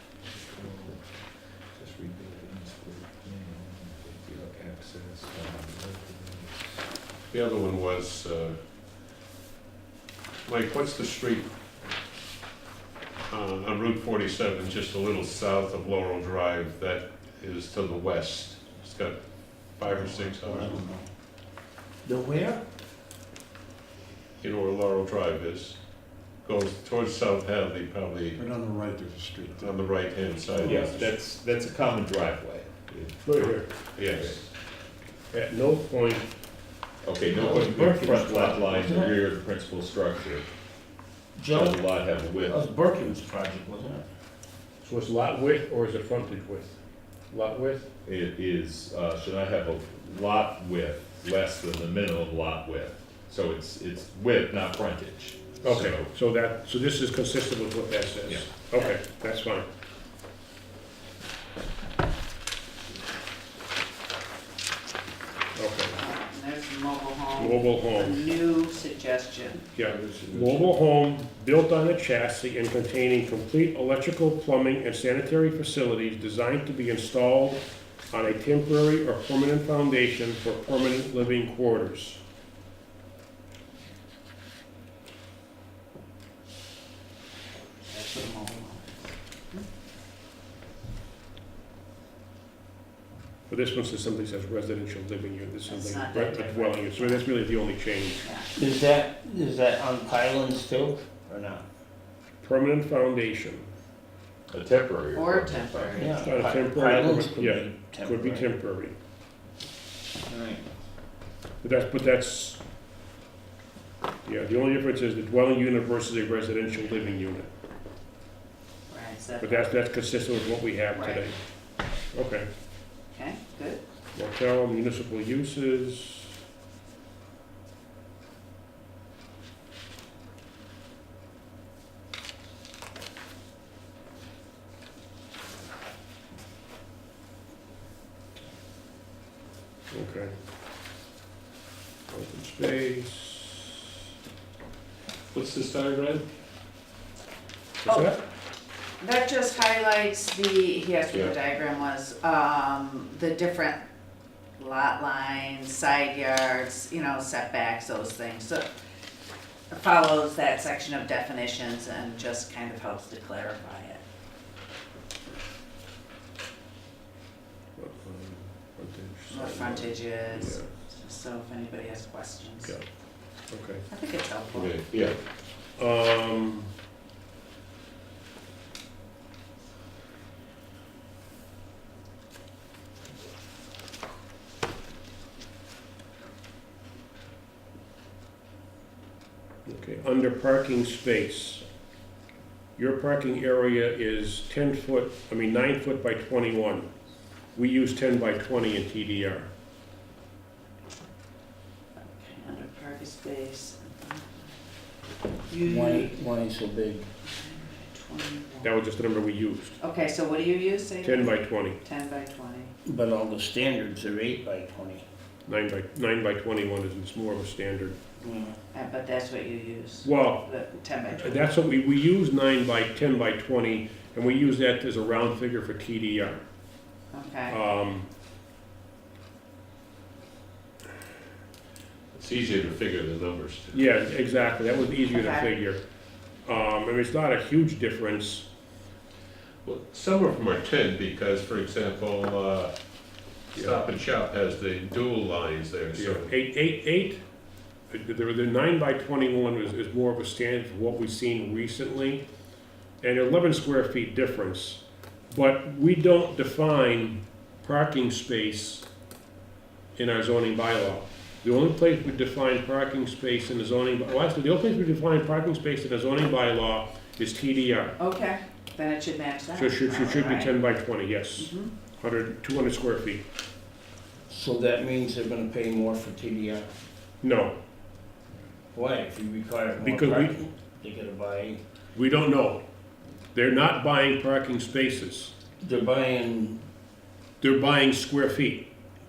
The other one was, uh, like, what's the street uh, on Route 47, just a little south of Laurel Drive, that is to the west? It's got five or six I houses. don't know. The where? You know where Laurel Drive is? Goes towards South Hadley, probably Right on the right, there's a street. on the right-hand side. Yes, that's, that's a common driveway. Look here, Yes. at no point, Okay, no, the front lot line, the rear of the principal structure, Joe, does that the lot have a width? was Berkins project, wasn't it? so it's lot width or is it frontage width? Lot width? It is, uh, should I have a lot width less than the minimum lot width? So it's, it's width, not frontage. Okay, So- so that, so this is consistent with what that Yeah. says. Okay, that's fine. Okay, There's the mobile home, mobile a home, new suggestion. yeah, mobile home built on a chassis and containing complete electrical, plumbing, and sanitary facilities designed to be installed on a temporary or permanent foundation for permanent living quarters. That's what a mobile home But this one says simply says residential living unit, this That's is like not that re- a different. dwelling, unit. so that's really the only change. is, yeah. Is that, is that on pylons too, or not? Permanent foundation, A temporary. Or temporary. Yeah, It's not a pi- temporary, Pylons but- could yeah, be could be temporary. temporary. Alright. But that's, but that's, yeah, the only difference is the dwelling unit versus a residential living unit. Right, so, But that's, that's consistent with what we have Right. today. Okay, okay, good. motel, municipal uses. Okay. Open space. What's this diagram? What's Oh. that? That just highlights the, he asked what Yeah. the diagram was, um, the different lot lines, side yards, you know, setbacks, those things, so it follows that section of definitions and just kind of helps to clarify it. Lot line, frontage, What side frontage is, yard. so if anybody has questions. Yeah, Okay. I think it's helpful. Okay, yeah. Um. Okay, under parking space, your parking area is ten foot, I mean, nine foot by twenty-one. We use ten by twenty in TDR. Okay, Under parking space. One, You- eight- one ain't so big. That 21. was just the number we used, Okay, so what do you use, say? ten by twenty. Ten by twenty. But all the standards are eight by twenty. Nine by, nine by twenty-one is, it's more of a standard. Uh, But that's what you use, Well, uh, the ten by twenty. that's what we, we use nine by ten by twenty, and we use that as a round figure for TDR. Okay, Um, It's easier to figure the numbers. too. yeah, exactly, that was easier to Okay. figure. Um, I mean, it's not a huge difference, Well, some of them are ten, because, for example, uh, Stop and Shop has the dual lines there, you know, so. eight, eight, eight. The, the, the nine by twenty-one is, is more of a standard for what we've seen recently, and eleven square feet difference. But we don't define parking space in our zoning bylaw. The only place we define parking space in the zoning, well, actually, the only place we define parking space in the zoning bylaw is TDR. okay, then it should match that. So it should, should, should be Alright. ten by twenty, yes, Mhm. hundred, two hundred square feet. So that means they're gonna pay more for TDR. No, Why? If you require more Because we- parking, they gotta buy, we don't know. They're not buying parking spaces, they're buying, they're buying square feet.